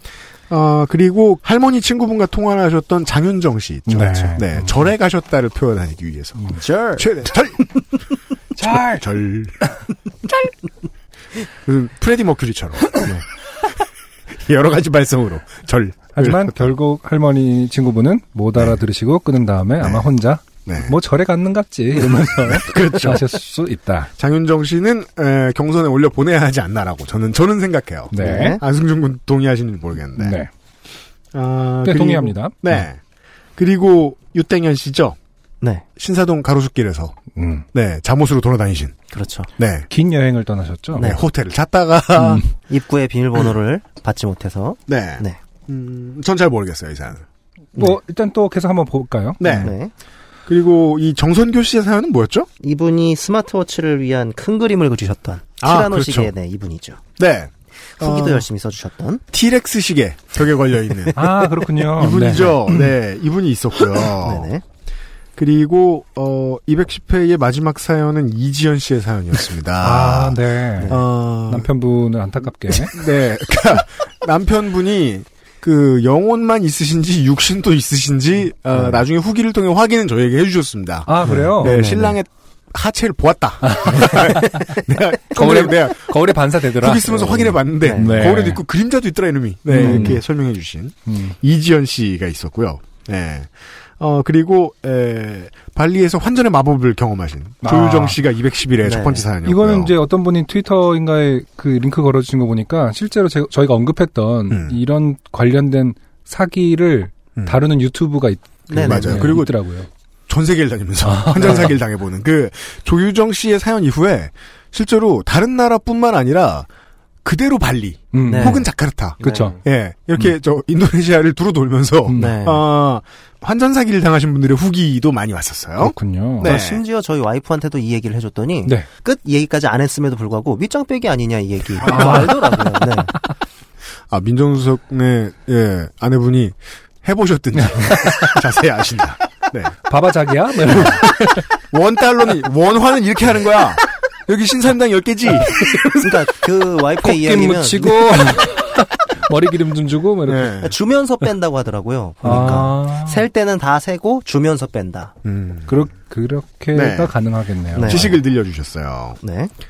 어, 그리고 할머니 친구분과 통화를 하셨던 장윤정 씨 있죠. 네. 네. 음. 절에 가셨다를 표현하기 위해서. 절. 최대 절. 절. 절. 절. 프레디 머큐리처럼. 네. 여러 가지 발성으로 절. 하지만 결국 할머니 친구분은 못 알아들으시고 끊은 다음에 아마 혼자 네. 뭐 절에 갔는 같지 이러면서 그렇죠. 하실 수 있다. 장윤정 씨는 에, 경선에 올려 보내야 하지 않나라고 저는 저는 생각해요. 네. 안승준 군 동의하시는지 모르겠는데. 네. 아, 네, 그리고- 동의합니다. 네. 그리고 유땡현 씨죠. 네. 신사동 가로수길에서 음. 네 잠옷으로 돌아다니신. 그렇죠. 네. 긴 여행을 떠나셨죠. 네, 호텔을 잤다가 음. 입구의 비밀번호를 받지 못해서 네. 네. 음, 전 잘 모르겠어요, 이 사연을. 뭐 일단 또 계속 한번 볼까요? 네. 네. 그리고 이 정선교 씨의 사연은 뭐였죠? 이분이 스마트워치를 위한 큰 그림을 그리셨던 아, 티라노 그렇죠. 시계의 네, 이분이죠. 네. 후기도 어, 열심히 써주셨던. 티렉스 시계 벽에 걸려 있는 아, 그렇군요. 이분이죠. 네, 이분이 있었고요. 네네. 그리고 어 210회의 마지막 사연은 이지연 씨의 사연이었습니다. 아, 네. 어, 남편분은 안타깝게. 네. 그러니까 남편분이 그 영혼만 있으신지 육신도 있으신지 어, 나중에 후기를 통해 확인은 저에게 해주셨습니다. 아, 그래요? 네, 네네. 신랑의 하체를 보았다. 내가 거울에, 내가 거울에 반사되더라. 후기 쓰면서 확인해 봤는데 네. 거울에도 있고 그림자도 있더라 이놈이. 네, 음. 이렇게 설명해 주신 음. 이지연 씨가 있었고요. 네. 어, 그리고, 에, 발리에서 환전의 마법을 경험하신 아. 조유정 씨가 211회 첫 네. 번째 사연이었고요. 이거는 이제 어떤 분이 트위터인가에 그 링크 걸어주신 거 보니까 실제로 제- 저희가 언급했던 음. 이런 관련된 사기를 음. 다루는 유튜브가 있, 네네. 맞아요. 그리고 있더라고요. 전 세계를 다니면서 환전 사기를 당해보는 그 조유정 씨의 사연 이후에 실제로 다른 나라뿐만 아니라 그대로 발리 음. 네. 혹은 자카르타 그쵸. 예 이렇게 저 인도네시아를 두루 돌면서 음. 네. 아 환전 사기를 당하신 분들의 후기도 많이 왔었어요. 그렇군요. 네. 저 심지어 저희 와이프한테도 이 얘기를 해줬더니 네. 끝 얘기까지 안 했음에도 불구하고 밑장 빼기 아니냐 이 얘기 알더라고요. 네. 아 민정수석의 예 아내분이 해보셨든지 자세히 아신다. 네. 봐봐 자기야. 뭐. 원 달러는 원화는 이렇게 하는 거야. 여기 신사임당 10개지. 그러니까 그 와이프의 이야기는 묻히고 머리 기름 좀 주고 뭐 이렇게. 네. 주면서 뺀다고 하더라고요. 보니까 아, 셀 때는 다 세고 주면서 뺀다. 음. 그렇 그렇게가 네. 가능하겠네요. 네. 지식을 들려주셨어요. 네.